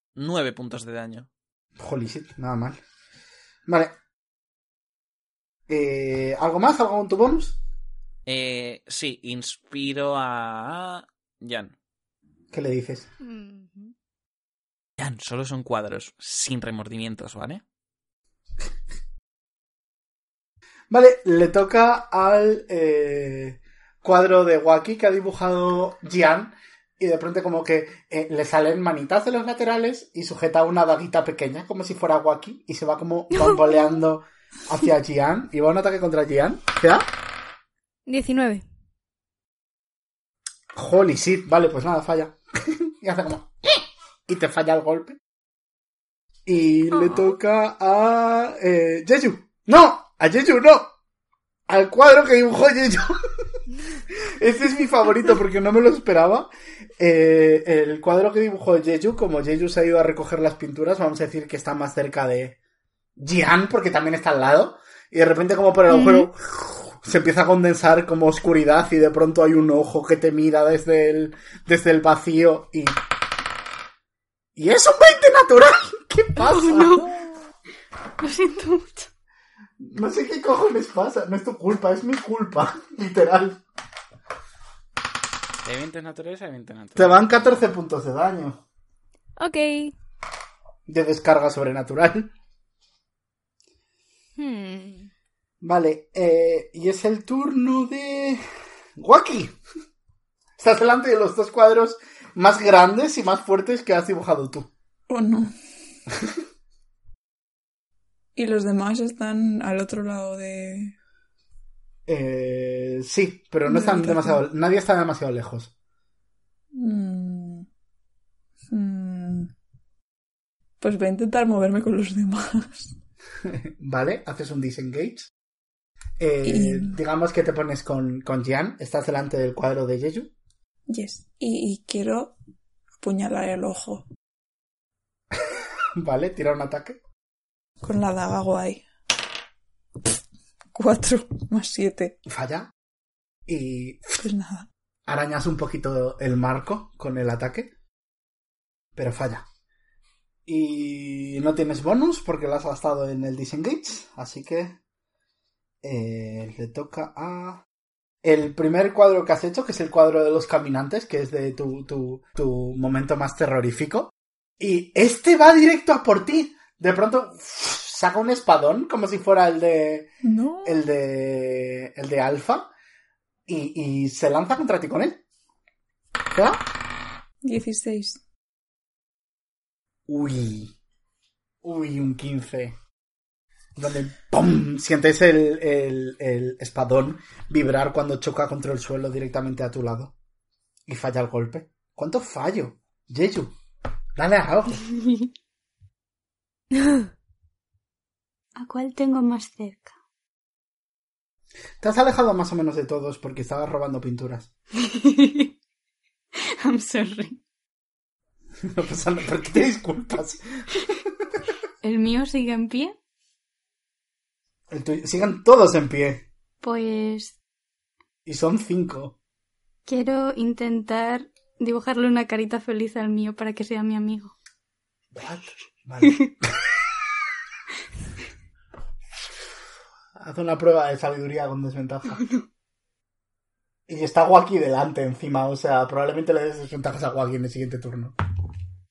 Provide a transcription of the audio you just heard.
9 puntos de daño. Holy shit, nada mal. Vale. Eh, ¿Algo más? ¿Algo con tu bonus? Eh, sí, inspiro a... Jan. ¿Qué le dices? Jan, solo son cuadros, sin remordimientos, ¿vale? Vale, le toca al eh, cuadro de Waki que ha dibujado Gian y de pronto como que eh, le salen manitas de los laterales y sujeta una daguita pequeña como si fuera Waki y se va como bamboleando hacia Gian y va a un ataque contra Gian. ¿Qué da? 19. Holy shit, vale, pues nada, falla. y hace como... Y te falla el golpe. Y le Oh. toca a eh, Jeju. ¡No! ¡A Jeju no! Al cuadro que dibujó Jeju. este es mi favorito porque no me lo esperaba. Eh, el cuadro que dibujó Jeju, como Jeju se ha ido a recoger las pinturas, vamos a decir que está más cerca de Jian, porque también está al lado. Y de repente, como por el agujero, se empieza a condensar como oscuridad y de pronto hay un ojo que te mira desde el, desde el vacío y... ¡Y es un 20 natural! ¿Qué pasa? no. Lo siento mucho. No sé qué cojones pasa. No es tu culpa, es mi culpa. Literal. Hay 20 naturales, hay 20 naturales. Te van 14 puntos de daño. Ok. De descarga sobrenatural. Hmm. Vale, eh, y es el turno de... Waki. Estás delante de los dos cuadros más grandes y más fuertes que has dibujado tú. Oh, no. y los demás están al otro lado de... Eh, sí, pero no están demasiado... Nadie está demasiado lejos. Mm. Mm. Pues voy a intentar moverme con los demás. Vale, haces un disengage. Eh, Y- Digamos que te pones con, con Jian. Estás delante del cuadro de Jeju. Yes. Y, y quiero apuñalar el ojo Vale, tira un ataque. Con la daga guay. Cuatro más siete. Falla. Y Pues nada. arañas un poquito el marco con el ataque. Pero falla. Y no tienes bonus porque lo has gastado en el disengage. Así que eh, le toca a... El primer cuadro que has hecho, que es el cuadro de los caminantes, que es de tu, tu, tu momento más terrorífico. Y este va directo a por ti. De pronto saca un espadón, como si fuera el de No. el de el de Alfa y, y se lanza contra ti con él. ¿Queda? 16. Uy. Uy, un 15. Donde ¡pum! sientes el, el, el espadón vibrar cuando choca contra el suelo directamente a tu lado. Y falla el golpe. ¿Cuánto fallo? Jeju, dale a algo. ¿A cuál tengo más cerca? Te has alejado más o menos de todos porque estabas robando pinturas. I'm sorry. No pasa nada. ¿Por qué te disculpas? ¿El mío sigue en pie? El tuyo- Sigan todos en pie. Pues Y son cinco. quiero intentar dibujarle una carita feliz al mío para que sea mi amigo. What? Vale. Haz una prueba de sabiduría con desventaja. Y está Waki delante encima, o sea, probablemente le des desventajas a Waki en el siguiente turno.